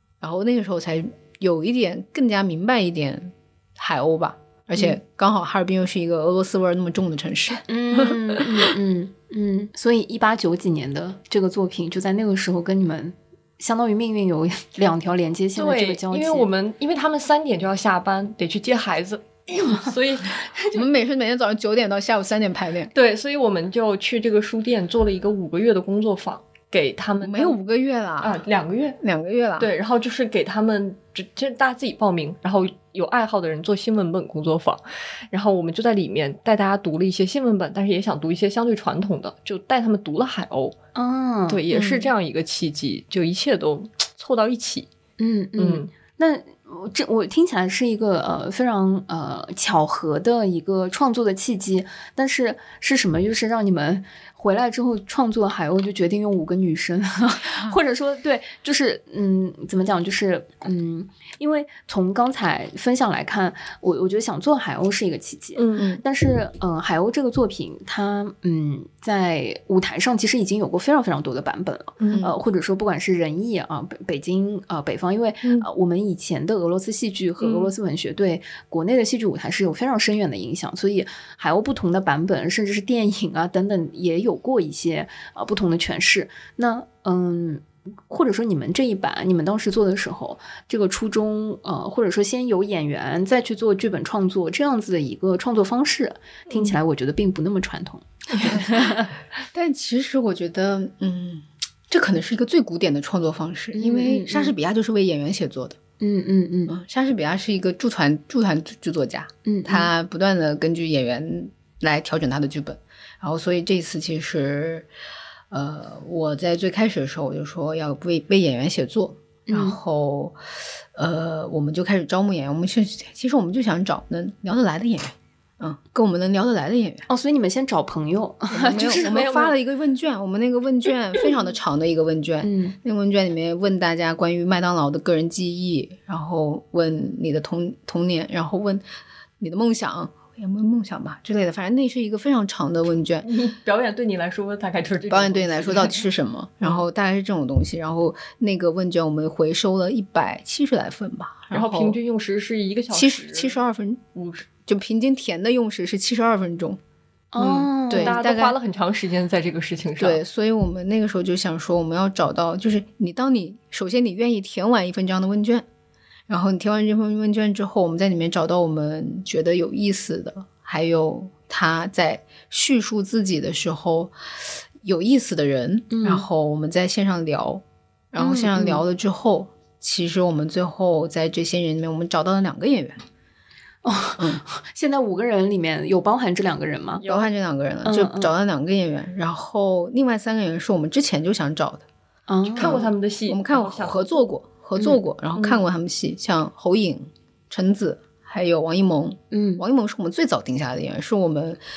然后那个时候才有一点更加明白一点海鸥吧。而且刚好哈尔滨又是一个俄罗斯味儿那么重的城市，嗯嗯嗯嗯，所以一八九几年的这个作品就在那个时候跟你们相当于命运有 两条连接线的这个交，集，因为我们因为他们三点就要下班，得去接孩子，所以 我们每是每天早上九点到下午三点排练，对，所以我们就去这个书店做了一个五个月的工作坊，给他们没有五个月了，啊两个月，两个月了。，对，然后就是给他们，就就是大家自己报名，然后有爱好的人做新闻本工作坊，然后我们就在里面带大家读了一些新闻本，但是也想读一些相对传统的，就带他们读了海鸥，啊，对，也是嗯这样一个契机，就一切都 凑到一起，嗯嗯嗯，那我这我听起来是一个呃非常呃巧合的一个创作的契机，但是是什么？就是让你们回来之后创作海鸥，就决定用五个女生，或者说对，就是嗯，怎么讲？就是嗯，因为从刚才分享来看，我我觉得想做海鸥是一个契机，嗯嗯但是，嗯、海鸥这个作品，它嗯，在舞台上其实已经有过非常非常多的版本了。嗯呃，或者说不管是仁义啊，北北京啊、呃北方，因为、嗯呃我们以前的俄罗斯戏剧和俄罗斯文学对国内的戏剧舞台是有非常深远的影响，所以海鸥不同的版本，甚至是电影啊等等，也有过一些啊、呃不同的诠释。那嗯。或者说你们这一版，你们当时做的时候，这个初衷，呃，或者说先有演员再去做剧本创作，这样子的一个创作方式，听起来我觉得并不那么传统。但其实我觉得，嗯，这可能是一个最古典的创作方式，因嗯为嗯莎士比亚就是为演员写作的。嗯嗯嗯嗯，莎士比亚是一个驻团驻团剧作家，嗯，他不断的根据演员来调整他的剧本，然后所以这次其实，呃，我在最开始的时候我就说要为为演员写作，然嗯后，呃，我们就开始招募演员，我们是其实我们就想找能聊得来的演员。嗯，跟我们能聊得来的演员。哦，所以你们先找朋友，就是我们发了一个问卷，我们那个问卷非常的长的一个问卷，嗯那个问卷里面问大家关于麦当劳的个人记忆，然后问你的童童年，然后问你的梦想，也没有梦想吧之类的，反正那是一个非常长的问卷。你表演对你来说大概就是这表演对你来说到底是什么？然后大概是这种东西。然后那个问卷我们回收了一百七十来份吧，然后平均用时是一个小时，七十七十二分，五十，就平均填的用时是七十二分钟。嗯，对大概大家都花了很长时间在这个事情上。对，所以我们那个时候就想说，我们要找到，就是你当你首先你愿意填完一份这样的问卷，然后你填完这份问卷之后，我们在里面找到我们觉得有意思的，还有他在叙述自己的时候有意思的人，嗯然后我们在线上聊，然后线上聊了之后，其实我们最后在这些人里面，我们找到了两个演员，哦 现在五个人里面有包含这两个人吗？包含这两个人了，嗯嗯就找到两个演员，然后另外三个演员是我们之前就想找的。啊，看过他们的戏，我们看过想合作过，合作过，然后看过他们戏，像侯颖、陈子，还有王一萌。嗯王一萌是我们最早定下来的演员，是我们